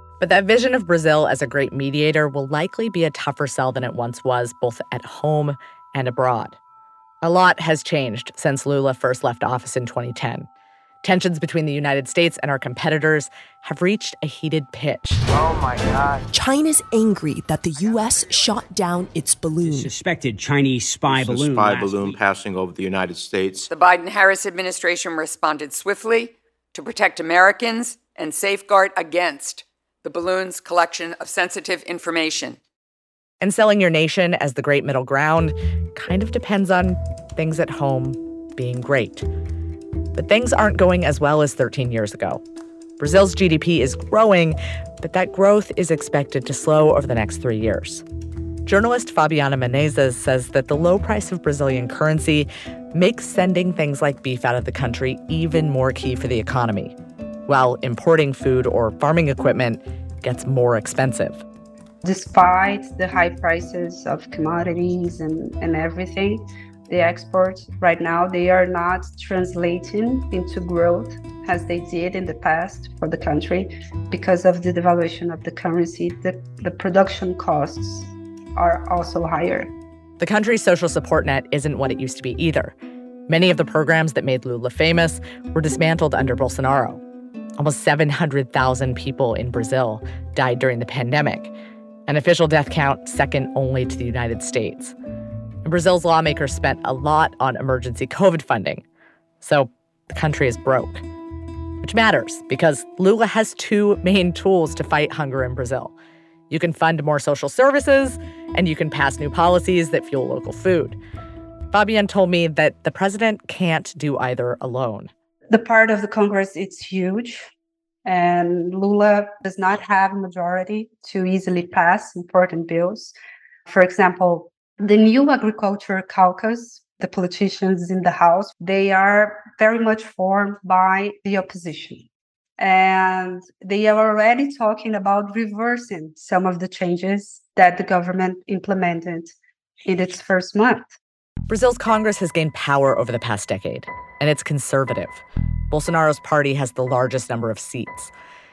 But that vision of Brazil as a great mediator will likely be a tougher sell than it once was, both at home and abroad. A lot has changed since Lula first left office in 2010. Tensions between the United States and our competitors have reached a heated pitch. Oh my God. China's angry that the U.S. shot down its balloon. Suspected Chinese spy It's a balloon. spy balloon week. passing over the United States. The Biden Harris administration responded swiftly to protect Americans and safeguard against the balloon's collection of sensitive information. And selling your nation as the great middle ground kind of depends on things at home being great. But things aren't going as well as 13 years ago. Brazil's GDP is growing, but that growth is expected to slow over the next three years. Journalist Fabiana Menezes says that the low price of Brazilian currency makes sending things like beef out of the country even more key for the economy, while importing food or farming equipment gets more expensive. Despite the high prices of commodities and, and everything, the exports right now they are not translating into growth as they did in the past for the country because of the devaluation of the currency. The, the production costs are also higher. The country's social support net isn't what it used to be either. Many of the programs that made Lula famous were dismantled under Bolsonaro. Almost 700,000 people in Brazil died during the pandemic, an official death count second only to the United States. And Brazil's lawmakers spent a lot on emergency COVID funding. So the country is broke, which matters because Lula has two main tools to fight hunger in Brazil. You can fund more social services, and you can pass new policies that fuel local food. Fabienne told me that the president can't do either alone the part of the Congress it's huge, and Lula does not have a majority to easily pass important bills. For example, the new agriculture caucus, the politicians in the House, they are very much formed by the opposition. And they are already talking about reversing some of the changes that the government implemented in its first month. Brazil's Congress has gained power over the past decade, and it's conservative. Bolsonaro's party has the largest number of seats.